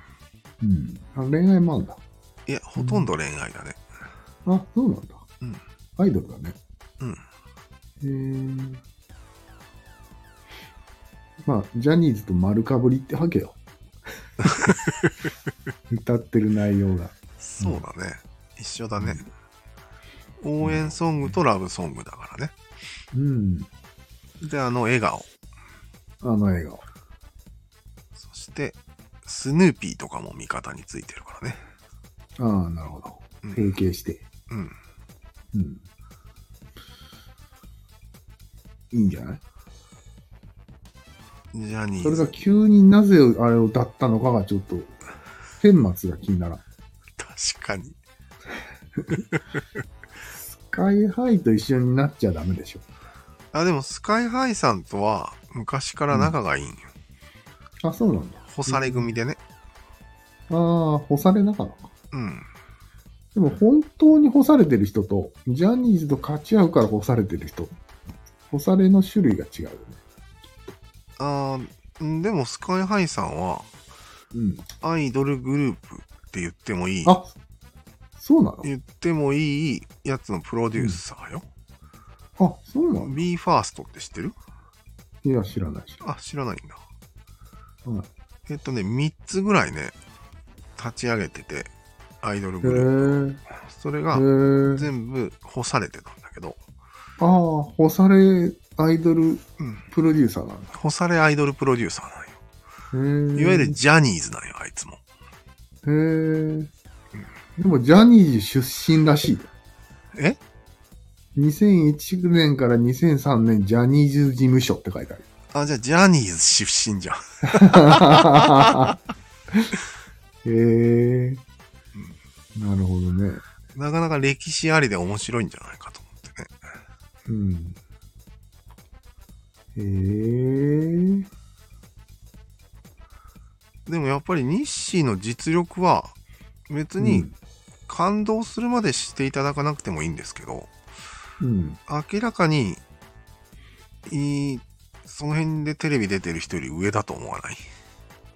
うん。あ恋愛もあんだ。いや、ほとんど恋愛だね。あ、そうなんだ。うんアイドルだね。うん。へーまあ、ジャニーズと丸かぶりってわ けよ。歌ってる内容が。そうだね。一緒だね。応援ソングとラブソングだからね。うん。で、あの笑顔。あの笑顔。そして、スヌーピーとかも味方についてるからね。ああ、なるほど。うん提携して。うん。うん。いいんじゃないジャニそーれズが。急になぜあれを歌ったのかがちょっと、顛末が気にならん。確かに。スカイハイと一緒になっちゃダメでしょ。あ、でも、スカイハイさんとは昔から仲がいいんよ。あ、そうなんだ。干され組でね。ああ、干されなかった。うん。でも本当に干されてる人と、ジャニーズと勝ち合うから干されてる人、干されの種類が違うよね。あーでも、スカイハイさんはうん。アイドルグループって言ってもいい。あ、そうなの言ってもいいやつのプロデューサーよ。あ、そうなの BE:FIRST って知ってるいや、知らないし。あ、知らないんだ。うん。えっとね、3つぐらいね、立ち上げてて、アイドルへグルーえ。プ。それへがえ。全部干されてたんだけど、ああ、干されアイドルうん、プロデューサーなんだ。干されアイドルプロデューサーなんよ。へえ。いわゆるジャニーズなんよ、あいつも。へえ。でも、ジャニーズ出身らしい。え2001年から2003年、ジャニーズ事務所って書いてある。あ、じゃあジャニーズ出身じゃん。へえ。なるほどね。なかなか歴史ありで面白いんじゃないかと思ってね。うん。へえ。でもやっぱり日誌の実力は別うにん感動するまでしていただかなくてもいいんですけど、うん。明らかに、いい、その辺でテレビ出てる人より上だと思わない。